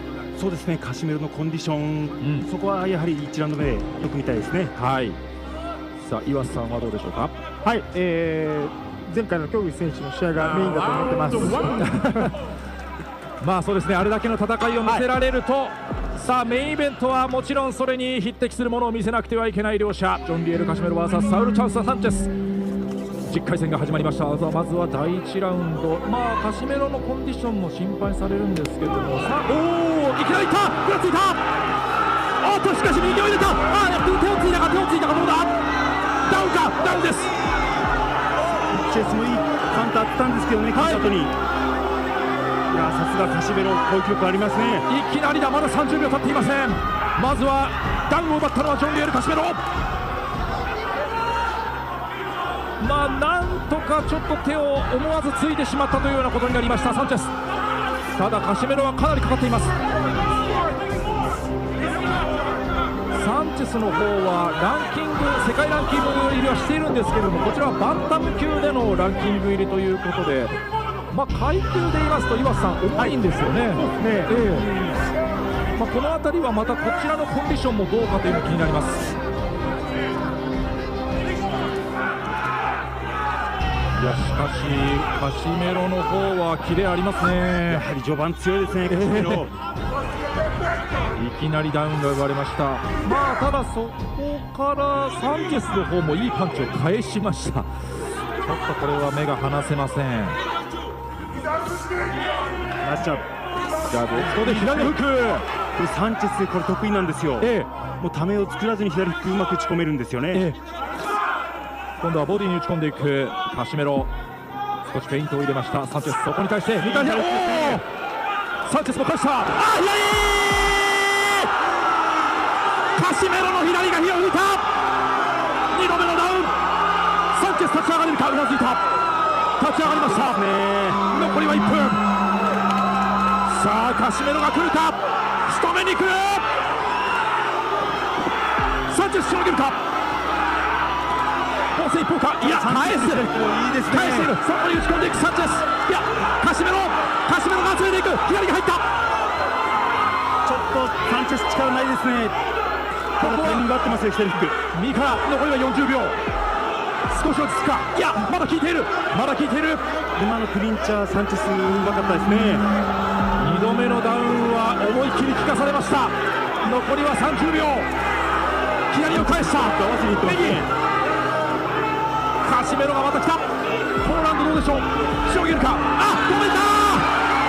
そうですね、カシメロのコンディション、そこはやはり1ラウンド目よく見たいですね。はいさあ岩瀬さんはどうでしょうかはい、えー、前回の競技選手の試合がメインだと思ってます。まあそうですねあれだけの戦いを見せられると、さあメインイベントはもちろんそれに匹敵するものを見せなくてはいけない両者。ジョン・リエル・カシメロ VS サウル・チャンス・サンチェス。10回戦が始まりました。まずは第1ラウンド。まあカシメロのコンディションも心配されるんですけども。さあおおいきなりいった。ぐらついた。おっとしかし右を入れた。ああ手をついたか手をついたかどうだ。ダウンかダウンです。チェスもいいカウンターあったんですけどね、はい。聞いた後に。いやさすがカシメロ、攻撃力ありますね。いきなりだまだ30秒経っていません。まずはダウンを奪ったのはジョン・リエル・カシメロ。まあなんとかちょっと手を思わずついてしまったというようなことになりましたサンチェス。ただカシメロはかなりかかっています。サンチェスの方はランキング世界ランキング入りはしているんですけれどもこちらはバンタム級でのランキング入りということでまあ階級で言いますと岩瀬さん重いんですよね、ええ。まあ、この辺りはまたこちらのコンディションもどうかというのが気になります。いやしかしカシメロの方はキレありますね。やはり序盤強いですね、カシメロ。いきなりダウンが生まれました。まあただそこからサンチェスの方もいいパンチを返しました。ちょっとこれは目が離せませんナッチャップ。じゃあここで左のフック。これサンチェス、これ得意なんですよ。えもうためを作らずに左フックうまく打ち込めるんですよね。え今度はボディに打ち込んでいく。カシメロ。少しフェイントを入れました。サンチェスそこに対して。2対2おーサンチェスも返した。あ左カシメロの左が火を吹いた。2度目のダウン。サンチェス立ち上がれるか。うなずいた。立ち上がりました。残りは1分。さあカシメロが来るか。仕留めに来る。サンチェスしのげるか。防戦一方か。いや返す。いいですね。返している。そこに打ち込んでいくサンチェス。いやカシメロ。カシメロが集めていく。左が入った。ちょっとサンチェス力ないですね。ただタイミング合ってますよック右から残りは40秒少し落ち着くか？いやまだ効いている。まだ効いている。今のクリンチャーサンチェスうまかったですね。2度目のダウンは思いっきり効かされました。残りは30秒。左を返した。合わせにいってますね。カシメロがまた来た。ポーランドどうでしょう？しのげるか？あ止めた